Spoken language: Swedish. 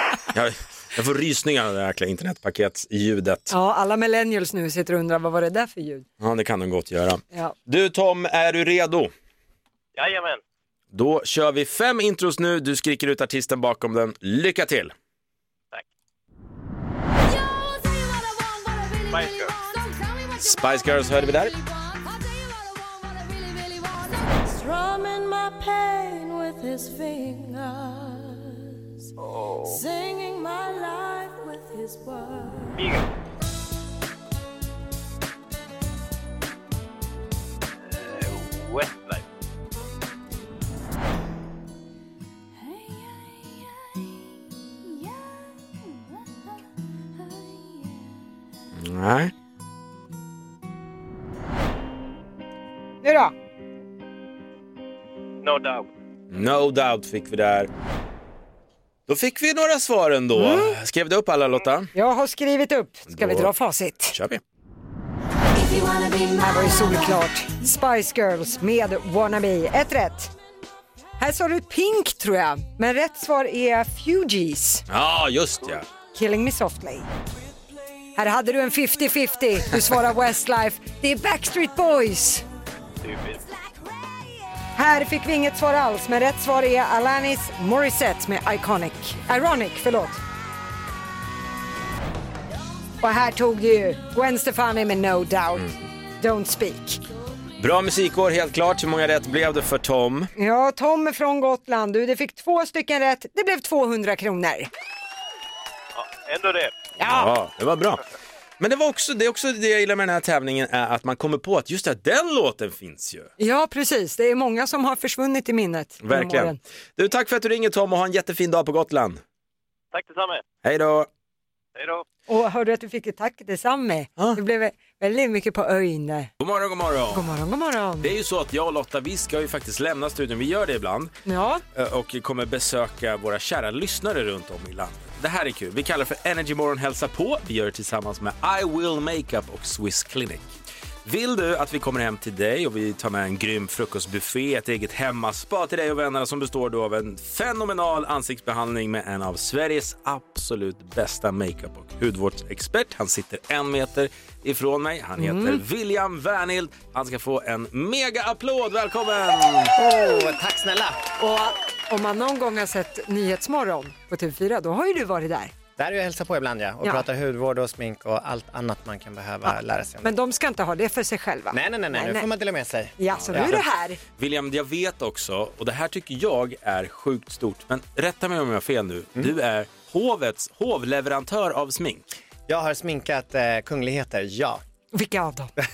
jag, jag får rysningar av det här internetpaketsljudet. Ja, alla millennials nu sitter och undrar vad var det där för ljud? Ja, det kan de gott göra. Ja. Du Tom, är du redo? Jajamän. Då kör vi fem intros nu. Du skriker ut artisten bakom den. Lycka till! Spice Girls. Spice Girls hörde vi där. Strumming my pain with his fingers. Singing my life with his words. Westlife. Nej. Nu då? No doubt. No doubt fick vi där. Då fick vi några svar ändå. Skrev du upp alla Lotta? Jag har skrivit upp. Ska vi Då- dra facit? kör vi. Det här var ju solklart. Spice Girls med Wannabe. Ett rätt. Här sa du Pink tror jag, men rätt svar är Fugees. Ja, just ja. Killing Me Softly. Här hade du en 50-50. Du svarar Westlife. Det är Backstreet Boys. Stupid. Här fick vi inget svar alls, men rätt svar är Alanis Morissette med Iconic. Ironic, förlåt. Och här tog du ju Gwen Stefani med No Doubt, Don't Speak. Bra musikår helt klart. Hur många rätt blev det för Tom? Ja, Tom är från Gotland. Du, det fick två stycken rätt. Det blev 200 kronor. Ja, ändå det. Ja, det var bra. Men det var också det, är också det jag gillar med den här tävlingen är att man kommer på att just det, den låten finns ju. Ja, precis. Det är många som har försvunnit i minnet. genom åren. Verkligen. Du, tack för att du ringer Tom och ha en jättefin dag på Gotland. Tack detsamma. Hej då! Hej då. Och hörde du att du fick ett tack detsamma? Det blev väldigt mycket på öjne. God morgon, god morgon! God morgon, god morgon. Det är ju så att jag och Lotta, vi ska ju faktiskt lämna studion, vi gör det ibland, Ja, eh, och kommer besöka våra kära lyssnare runt om i landet. Det här är kul. Vi kallar det för Energy Morgon Hälsa på. Vi gör det tillsammans med I Will Makeup och Swiss Clinic. Vill du att vi kommer hem till dig och vi tar med en grym frukostbuffé, ett eget hemmaspa till dig och vännerna som består då av en fenomenal ansiktsbehandling med en av Sveriges absolut bästa makeup och hudvårdsexpert. Han sitter en meter ifrån mig. Han heter Mm. William Wernhild. Han ska få en mega applåd. Välkommen! tack snälla! och om man någon gång har sett Nyhetsmorgon på TV4, då har ju du varit där. Där är jag och hälsar på ibland ja, och Ja. pratar hudvård och smink och allt annat man kan behöva lära sig om. Men de ska inte ha det för sig själva. Nej, nej, nej, nej, nu får man dela med sig. Ja, så nu är du här. William, jag vet också, och det här tycker jag är sjukt stort, men rätta mig om jag har fel nu. Mm. Du är hovets hovleverantör av smink. Jag har sminkat eh, kungligheter, ja. Vilka av dem?